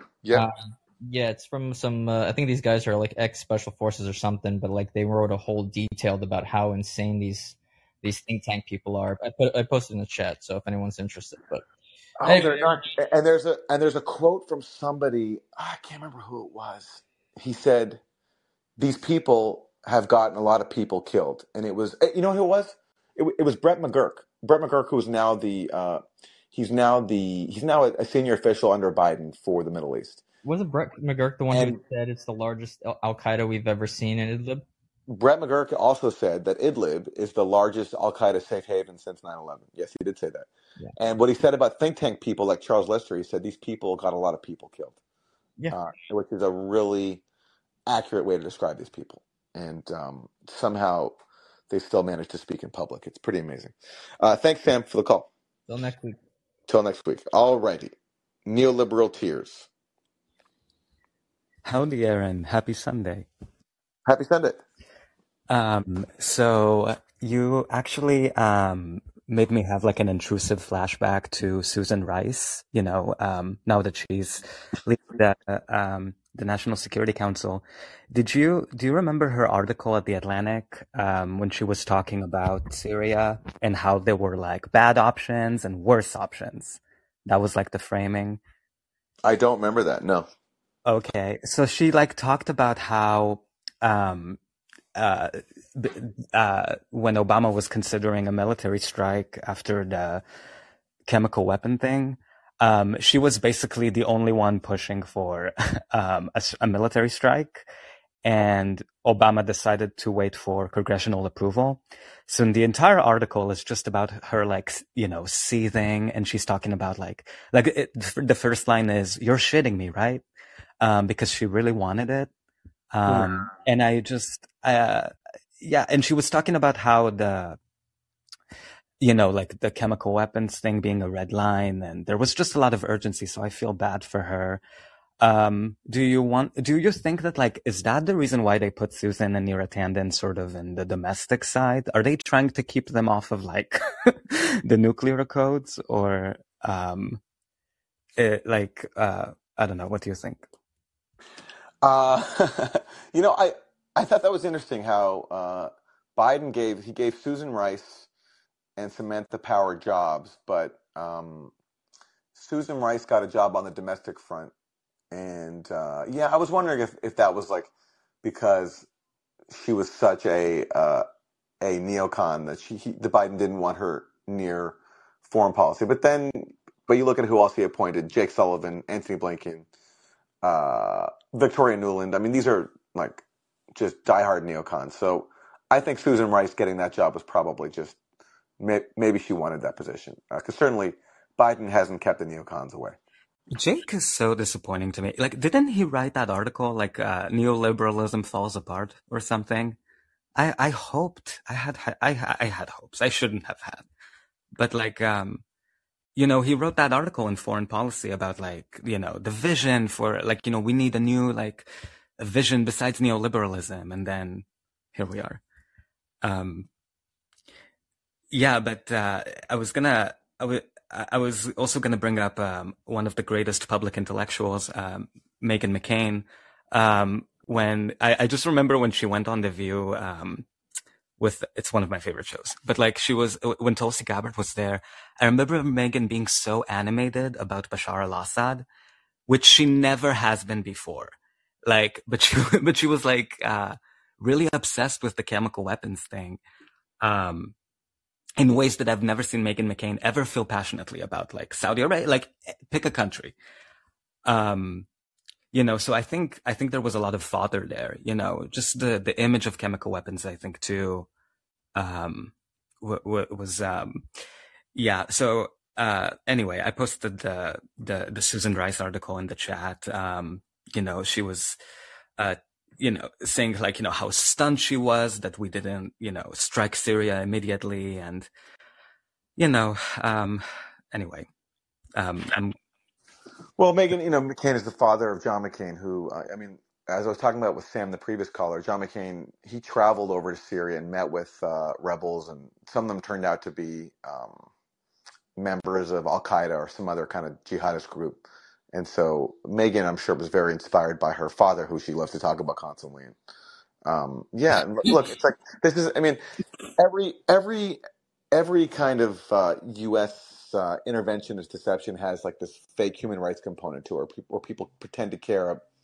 Yeah. Uh, yeah, it's from some. Uh, I think these guys are like ex special forces or something. But like they wrote a whole detailed about how insane these these think tank people are. I put I posted in the chat, so if anyone's interested. But Oh, Hey. they're not. And there's a and there's a quote from somebody. I can't remember who it was. He said, "These people have gotten a lot of people killed," and it was. eh, You know who it was? It, wa- it was Brett McGurk. Brett McGurk, who's now the uh, he's now the he's now a, a senior official under Biden for the Middle East. wasn't Brett McGurk the one And- who said it's the largest Al Qaeda we've ever seen in Idlib? Brett McGurk also said that Idlib is the largest Al Qaeda safe haven since 9 11. Yes, he did say that. Yeah. And what he said about think tank people like Charles Lister, he said these people got a lot of people killed. Yeah. Uh, which is a really accurate way to describe these people. And um, somehow they still manage to speak in public. It's pretty amazing. Uh, thanks, Sam, for the call. Till next week. Till next week. All righty. Neoliberal tears. Howdy, Aaron. Happy Sunday. Happy Sunday. Um, so you actually um, made me have like an intrusive flashback to Susan Rice, you know, um, now that she's leading the, uh, um, the National Security Council. Did you, do you remember her article at The Atlantic, um, when she was talking about Syria and how there were like bad options and worse options? That was like the framing. I don't remember that. No. Okay, so she like talked about how um uh, uh when Obama was considering a military strike after the chemical weapon thing, Um, she was basically the only one pushing for um, a, a military strike, and Obama decided to wait for congressional approval. So the entire article is just about her, like, you know, seething. And she's talking about like, like it, the first line is, you're shitting me, right? Um, because she really wanted it. Um, and I just, uh, yeah. And she was talking about how the, you know, like the chemical weapons thing being a red line and there was just a lot of urgency. So I feel bad for her. Um, do you want, do you think that like, is that the reason why they put Susan and Neera sort of in the domestic side? Are they trying to keep them off of like the nuclear codes or, um, it, like, uh, I don't know. What do you think? Uh, you know, I I thought that was interesting how uh, Biden gave he gave Susan Rice and Samantha Power jobs, but um, Susan Rice got a job on the domestic front, and uh, yeah, I was wondering if, if that was like because she was such a uh, a neocon that she he, the Biden didn't want her near foreign policy. But then, but you look at who else he appointed: Jake Sullivan, Antony Blinken, uh, Victoria Nuland. I mean, these are like just diehard neocons. So I think Susan Rice getting that job was probably just may, maybe she wanted that position because uh, certainly Biden hasn't kept the neocons away. Jake is so disappointing to me. Like, didn't he write that article like uh, "Neoliberalism Falls Apart" or something? I I hoped I had I I had hopes. I shouldn't have had, but like um, you know, he wrote that article in Foreign Policy about like you know the vision for like you know we need a new like a vision besides neoliberalism, and then here we are. Um, yeah, but uh, I was gonna I was I was also to bring up um, one of the greatest public intellectuals, um, Meghan McCain. Um, when I, I, just remember when she went on The View um, with, it's one of my favorite shows, but like she was, when Tulsi Gabbard was there, I remember Meghan being so animated about Bashar al Assad, which she never has been before. Like, but she, but she was like, uh, really obsessed with the chemical weapons thing. Um, in ways that I've never seen Meghan McCain ever feel passionately about, like Saudi Arabia, like pick a country. Um, you know, so I think, I think there was a lot of fodder there, you know, just the, the image of chemical weapons, I think too, um, w- w- was, um, yeah. So, uh, anyway, I posted the, the, the Susan Rice article in the chat. Um, you know, she was, uh, you know, saying like, you know, how stunned she was that we didn't, you know, strike Syria immediately. And, you know, um, anyway, um, I'm. Well, Meghan, you know, McCain is the father of John McCain, who, uh, I mean, as I was talking about with Sam, the previous caller, John McCain, he traveled over to Syria and met with uh, rebels, and some of them turned out to be um, members of Al Qaeda or some other kind of jihadist group. And so Meghan, I'm sure, was very inspired by her father, who she loves to talk about constantly. And, um, yeah, look, it's like this is. I mean, every every every kind of uh, U.S. Uh, interventionist deception has like this fake human rights component to it, where people pretend to care